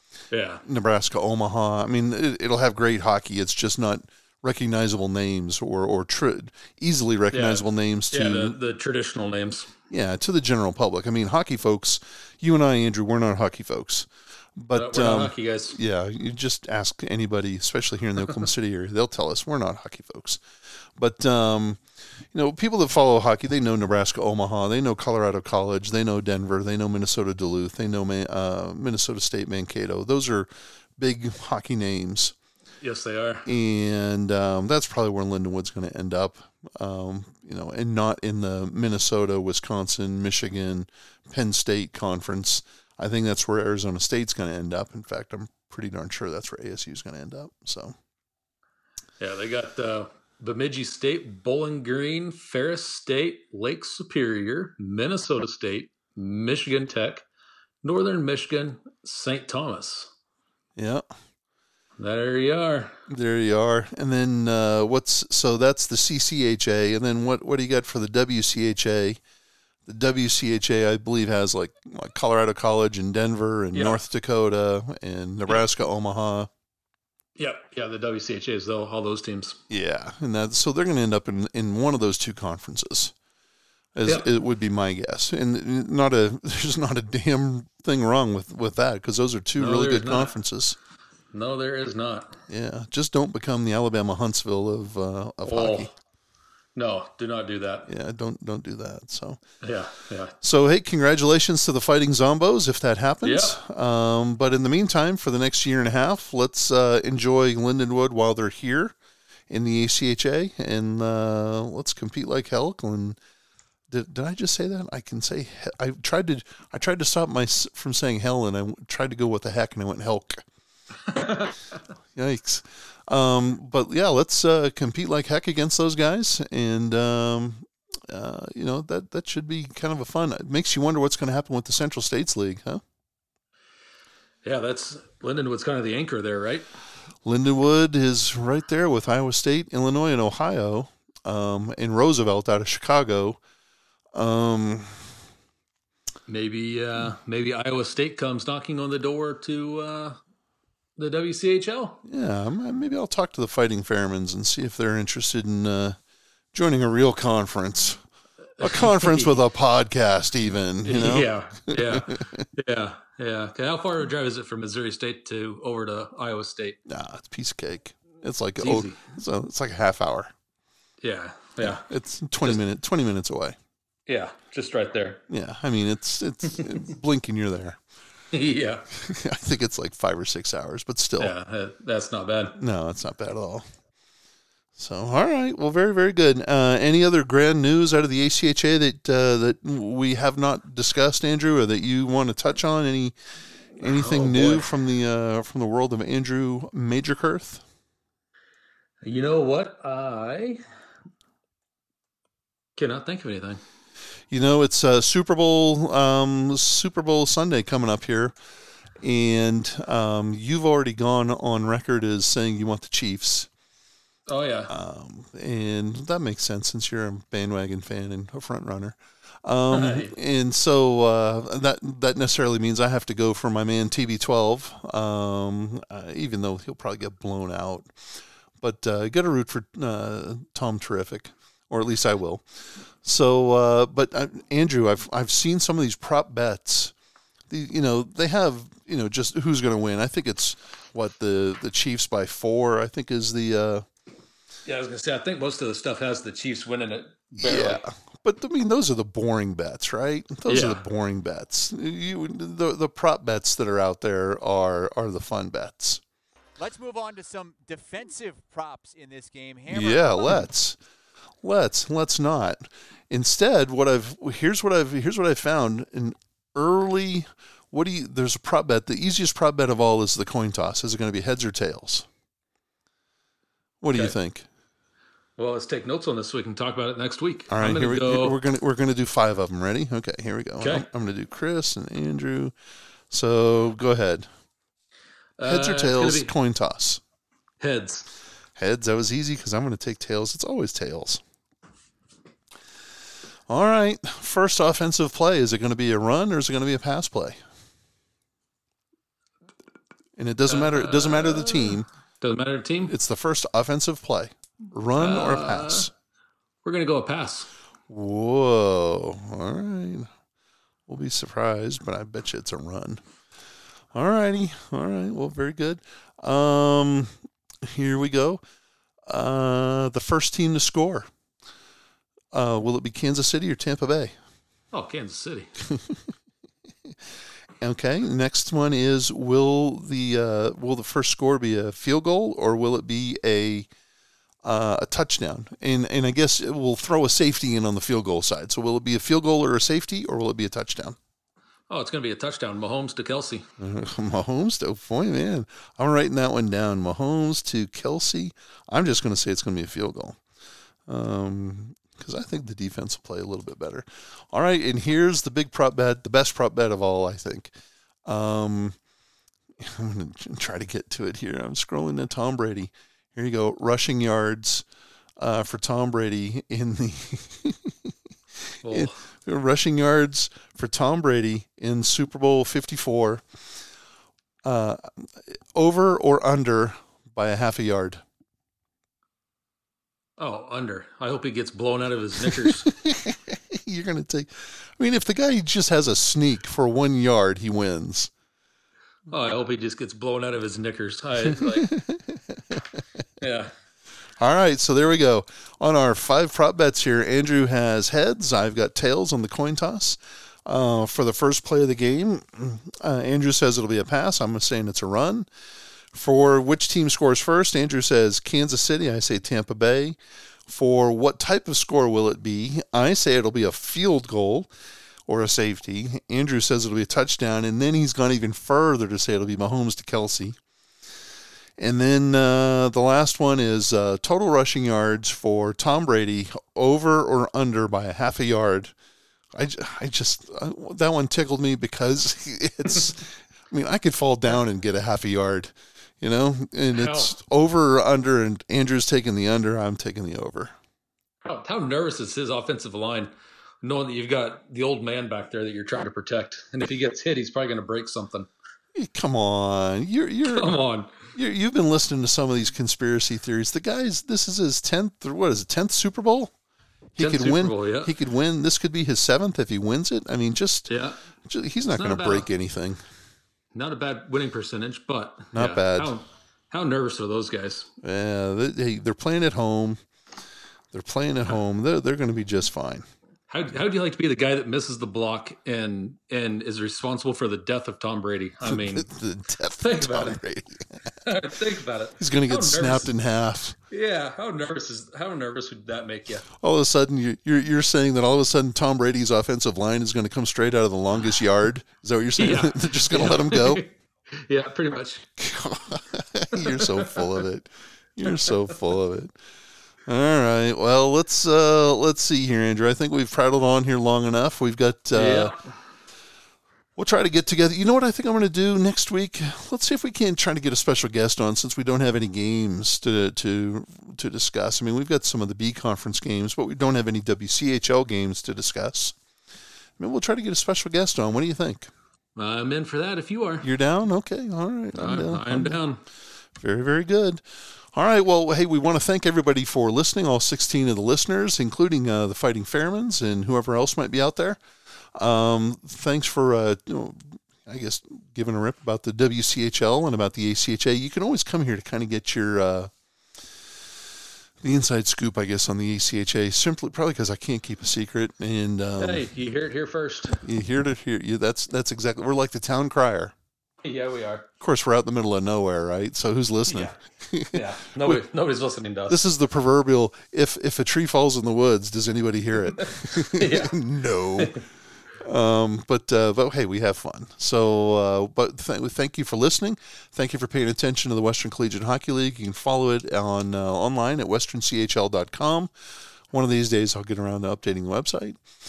Yeah. Nebraska Omaha. I mean, it, it'll have great hockey. It's just not recognizable names or or tr- easily recognizable names to Yeah, the, the traditional names. yeah to the general public. I mean, hockey folks, you and I, Andrew, we're not hockey folks, But we're um, not hockey guys. yeah, you just ask anybody, especially here in the Oklahoma City area, they'll tell us we're not hockey folks. But um, you know, people that follow hockey, they know Nebraska Omaha, they know Colorado College, they know Denver, they know Minnesota Duluth, they know uh, Minnesota State Mankato. Those are big hockey names, Yes, they are. and um, that's probably where Lindenwood's going to end up. Um, you know, and not in the Minnesota, Wisconsin, Michigan, Penn State conference. I think that's where Arizona State's going to end up. In fact, I'm pretty darn sure that's where ASU is going to end up. So, Yeah, they got uh, Bemidji State, Bowling Green, Ferris State, Lake Superior, Minnesota State, Michigan Tech, Northern Michigan, St. Thomas. yeah, There you are. there you are. And then uh, what's so that's the CCHA, and then what what do you got for the WCHA? The WCHA, I believe, has like, like Colorado College and Denver and Yeah. North Dakota and Nebraska Omaha. Yep. Yeah, the WCHA is though all those teams. Yeah, and that so they're going to end up in, in one of those two conferences. As Yep. it would be my guess, and not a there's not a damn thing wrong with with that because those are two No, really good not. conferences. No, there is not. Yeah, just don't become the Alabama Huntsville of uh, of hockey. Oh, no, do not do that. Yeah, don't don't do that. So Yeah, yeah. so hey, congratulations to the Fighting Zombos if that happens. Um, but in the meantime, for the next year and a half, let's uh, enjoy Lindenwood while they're here in the ACHA, and uh, let's compete like hell. And did, did I just say that? I can say he- I tried to I tried to stop my from saying hell, and I tried to go with the heck, and I went helk. Yikes. Um, but yeah, let's uh, compete like heck against those guys, and um, uh, you know that that should be kind of a fun. It makes you wonder what's going to happen with the Central States League, huh? Yeah, that's Lindenwood's kind of the anchor there, right? Lindenwood is right there with Iowa State, Illinois, and Ohio, um, and Roosevelt out of Chicago. Um, maybe uh, maybe Iowa State comes knocking on the door to uh, the WCHL. Yeah, maybe I'll talk to the Fighting Fairmans and see if they're interested in uh, joining a real conference, a conference with a podcast, even. You know? Yeah, yeah, yeah, yeah. Okay, how far a drive is it from Missouri State to over to Iowa State? Nah, it's piece of cake. It's like it's, oh, so it's like a half hour. Yeah, yeah. It's twenty minutes. Twenty minutes away. Yeah, just right there. Yeah, I mean it's it's blinking you're there. Yeah, I think it's like five or six hours, but still. Yeah, that's not bad. No, it's not bad at all. So, all right, well, very, very good. Uh, any other grand news out of the ACHA that uh, that we have not discussed, Andrew, or that you want to touch on? Any anything oh, new from the uh, from the world of Andrew Magerkurth? You know what? I cannot think of anything you know, it's uh, Super Bowl um, Super Bowl Sunday coming up here, and um, you've already gone on record as saying you want the Chiefs. Oh yeah, um, and that makes sense since you're a bandwagon fan and a front runner. Um, right. And so uh, that that necessarily means I have to go for my man TB12, um, uh, even though he'll probably get blown out. But uh, got to root for uh, Tom Terrific, or at least I will. So, uh, but uh, Andrew, I've I've seen some of these prop bets. The, you know, they have you know just who's going to win. I think it's what the the Chiefs by four. I think is the. Uh, yeah, I was going to say. I think most of the stuff has the Chiefs winning it. Barely. Yeah, but I mean, those are the boring bets, right? Those yeah. are the boring bets. You the the prop bets that are out there are are the fun bets. Let's move on to some defensive props in this game. Hammer, yeah, let's. Let's let's not. Instead, what I've here's what I've here's what I found in early. What do you? There's a prop bet. The easiest prop bet of all is the coin toss. Is it going to be heads or tails? What do you think? Well, let's take notes on this so we can talk about it next week. All right, here we, go. we're gonna we're gonna do five of them. Ready? Okay, here we go. Okay. I'm, I'm gonna do Chris and Andrew. So go ahead. Heads uh, or tails? Coin toss. Heads. Heads. That was easy because I'm going to take tails. It's always tails. All right. First offensive play. Is it going to be a run or is it going to be a pass play? And it doesn't matter. It doesn't matter the team. Uh, doesn't matter the team. It's the first offensive play. Run uh, or a pass? We're going to go a pass. Whoa. All right. We'll be surprised, but I bet you it's a run. All righty. All right. Well, very good. Um, here we go. Uh, the first team to score. Uh, will it be Kansas City or Tampa Bay? Oh, Kansas City. okay. Next one is will the uh, will the first score be a field goal or will it be a uh, a touchdown? And and I guess it will throw a safety in on the field goal side. So will it be a field goal or a safety or will it be a touchdown? Oh, it's going to be a touchdown. Mahomes to Kelce. Mahomes to, boy, man. I'm writing that one down. Mahomes to Kelce. I'm just going to say it's going to be a field goal. Um, because I think the defense will play a little bit better. All right, and here's the big prop bet, the best prop bet of all, I think. Um, I'm going to try to get to it here. I'm scrolling to Tom Brady. Here you go, rushing yards uh, for Tom Brady in the in, rushing yards for Tom Brady in Super Bowl 54. Uh, over or under by a half a yard. Oh, under. I hope he gets blown out of his knickers. You're going to take. I mean, if the guy just has a sneak for one yard, he wins. Oh, I hope he just gets blown out of his knickers. I, like, yeah. All right, so there we go. On our five prop bets here, Andrew has heads. I've got tails on the coin toss. Uh, for the first play of the game, uh, Andrew says it'll be a pass. I'm saying it's a run. For which team scores first, Andrew says Kansas City. I say Tampa Bay. For what type of score will it be? I say it'll be a field goal or a safety. Andrew says it'll be a touchdown, and then he's gone even further to say it'll be Mahomes to Kelce. And then uh, the last one is uh, total rushing yards for Tom Brady over or under by a half a yard. I, I just, uh, that one tickled me because it's, I mean, I could fall down and get a half a yard, you know, and it's over or under, and Andrew's taking the under, I'm taking the over. How, how nervous is his offensive line, knowing that you've got the old man back there that you're trying to protect, and if he gets hit, he's probably going to break something. Come on, you're you're Come on, you you've been listening to some of these conspiracy theories. The guy's this is his tenth or what is it tenth Super Bowl? He could Super win. Bowl, yeah. He could win. This could be his seventh if he wins it. I mean, just, yeah, ju- he's not not going to break anything. Not a bad winning percentage, but Not yeah, bad. How, how nervous are those guys? Yeah, they, they're playing at home. They're playing at home. They're they're going to be just fine. How how do you like to be the guy that misses the block and and is responsible for the death of Tom Brady? I mean, the death think of about Tom it. Think about it. He's going to get snapped in half. Yeah, how nervous is how nervous would that make you? All of a sudden, you're, you're you're saying that all of a sudden Tom Brady's offensive line is going to come straight out of the longest yard. Is that what you're saying? Yeah. they're just going to let him go. yeah, pretty much. You're so full of it. You're so full of it. All right. Well, let's uh let's see here, Andrew. I think we've prattled on here long enough. We've got uh yeah. we'll try to get together. You know what I think I'm going to do next week? Let's see if we can try to get a special guest on since we don't have any games to to to discuss. I mean, we've got some of the B conference games, but we don't have any WCHL games to discuss. I mean, we'll try to get a special guest on. What do you think? I'm in for that if you are. You're down? Okay. All right. I'm I'm, down. I'm down. Very, very good. All right. Well, hey, we want to thank everybody for listening, all 16 of the listeners, including uh, the Fighting Fairmans and whoever else might be out there. Um, thanks for, uh, you know, I guess, giving a rip about the WCHL and about the ACHA. You can always come here to kind of get your. Uh, the inside scoop, I guess, on the ACHA, simply probably because I can't keep a secret, and um, Hey, you hear it here first. you hear it here. You, that's that's exactly. We're like the town crier. Yeah, we are. Of course, we're out in the middle of nowhere, right? So who's listening? Yeah, nobody, nobody's listening to us. This is the proverbial if if a tree falls in the woods, does anybody hear it? No. Um, but uh, but hey, we have fun. So, uh, but th- thank you for listening. Thank you for paying attention to the Western Collegiate Hockey League. You can follow it on uh, online at westernchl.com. One of these days, I'll get around to updating the website.